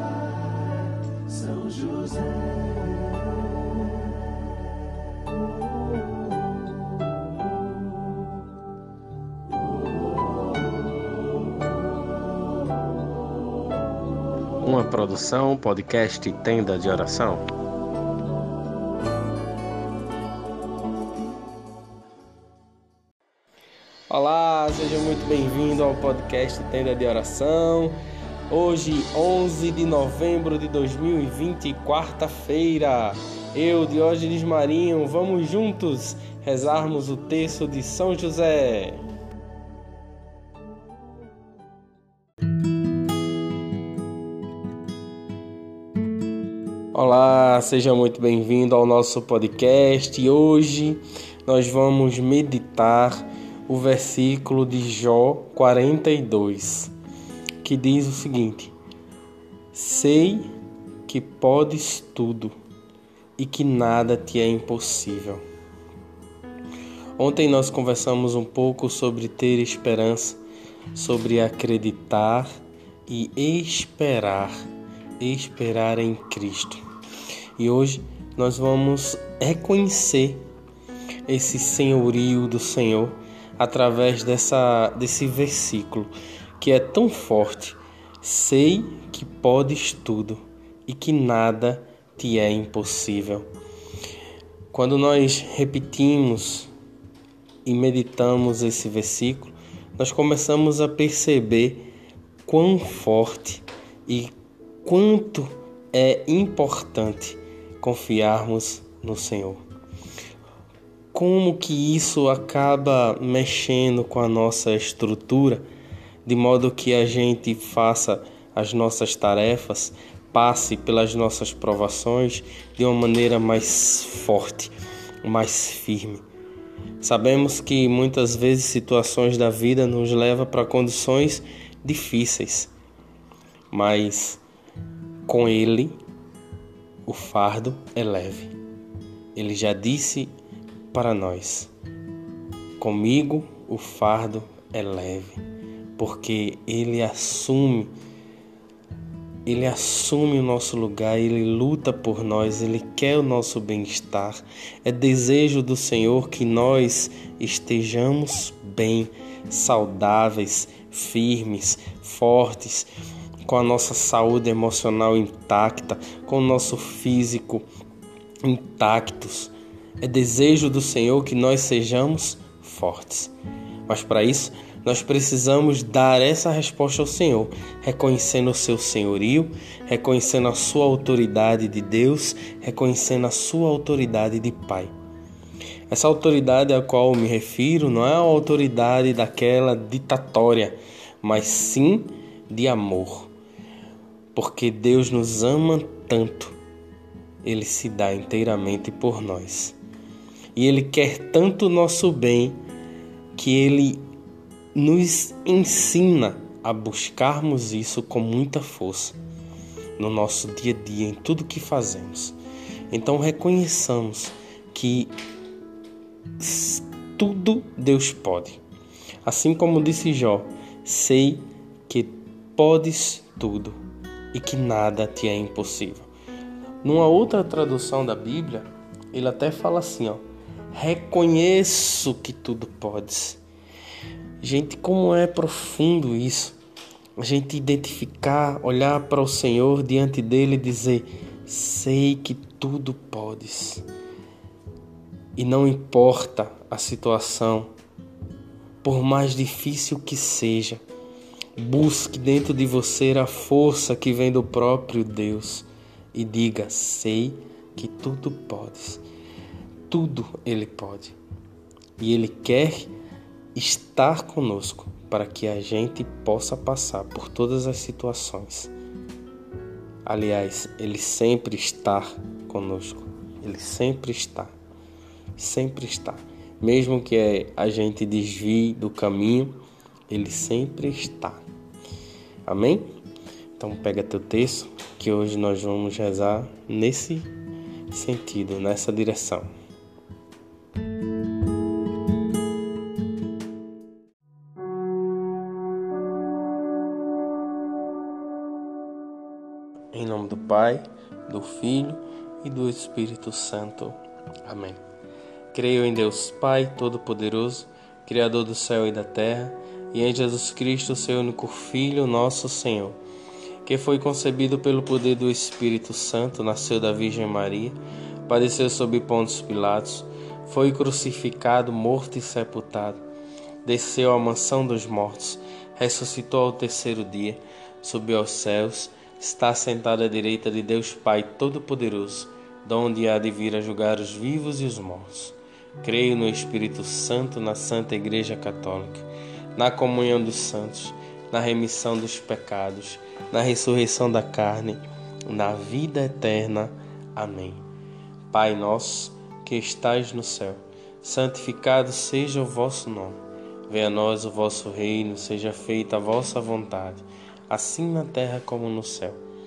São José. Uma produção, podcast Tenda de Oração. Olá, seja muito bem-vindo ao podcast Tenda de Oração. Hoje, 11 de novembro de 2020, quarta-feira. Eu, Diógenes Marinho, vamos juntos rezarmos o texto de São José. Olá, seja muito bem-vindo ao nosso podcast. Hoje nós vamos meditar o versículo de Jó 42, que diz o seguinte: Sei que podes tudo e que nada te é impossível. Ontem nós conversamos um pouco sobre ter esperança, sobre acreditar e esperar, esperar em Cristo. E hoje nós vamos reconhecer esse senhorio do Senhor através dessa, desse versículo que é tão forte. Sei que podes tudo e que nada te é impossível. Quando nós repetimos e meditamos esse versículo, nós começamos a perceber quão forte e quanto é importante confiarmos no Senhor. Como que isso acaba mexendo com a nossa estrutura, de modo que a gente faça as nossas tarefas, passe pelas nossas provações de uma maneira mais forte, mais firme. Sabemos que muitas vezes situações da vida nos levam para condições difíceis, mas com Ele o fardo é leve. Ele já disse para nós: Comigo o fardo é leve, porque ele assume ele assume o nosso lugar, ele luta por nós, ele quer o nosso bem-estar. É desejo do Senhor que nós estejamos bem, saudáveis, firmes, fortes com a nossa saúde emocional intacta, com o nosso físico intactos. É desejo do Senhor que nós sejamos fortes. Mas para isso, nós precisamos dar essa resposta ao Senhor, reconhecendo o seu senhorio, reconhecendo a sua autoridade de Deus, reconhecendo a sua autoridade de Pai. Essa autoridade a qual me refiro não é a autoridade daquela ditatória, mas sim de amor porque Deus nos ama tanto, Ele se dá inteiramente por nós. E Ele quer tanto o nosso bem que Ele nos ensina a buscarmos isso com muita força no nosso dia a dia, em tudo que fazemos. Então reconheçamos que tudo Deus pode. Assim como disse Jó, sei que podes tudo e que nada te é impossível. Numa outra tradução da Bíblia, ele até fala assim, ó: Reconheço que tudo podes. Gente, como é profundo isso. A gente identificar, olhar para o Senhor diante dele e dizer: Sei que tudo podes. E não importa a situação, por mais difícil que seja, Busque dentro de você a força que vem do próprio Deus e diga: Sei que tudo podes. Tudo Ele pode. E Ele quer estar conosco para que a gente possa passar por todas as situações. Aliás, Ele sempre está conosco. Ele sempre está. Sempre está. Mesmo que a gente desvie do caminho, Ele sempre está. Amém? Então pega teu texto que hoje nós vamos rezar nesse sentido, nessa direção. Do Filho e do Espírito Santo. Amém. Creio em Deus Pai Todo-Poderoso, Criador do céu e da terra, e em Jesus Cristo, seu único Filho, nosso Senhor, que foi concebido pelo poder do Espírito Santo, nasceu da Virgem Maria, padeceu sob Pontos Pilatos, foi crucificado, morto e sepultado, desceu à mansão dos mortos, ressuscitou ao terceiro dia, subiu aos céus, está sentado à direita de Deus Pai Todo-Poderoso, donde há de vir a julgar os vivos e os mortos. Creio no Espírito Santo, na Santa Igreja Católica, na comunhão dos santos, na remissão dos pecados, na ressurreição da carne, na vida eterna. Amém. Pai nosso, que estais no céu, santificado seja o vosso nome. Venha a nós o vosso reino, seja feita a vossa vontade, assim na terra como no céu.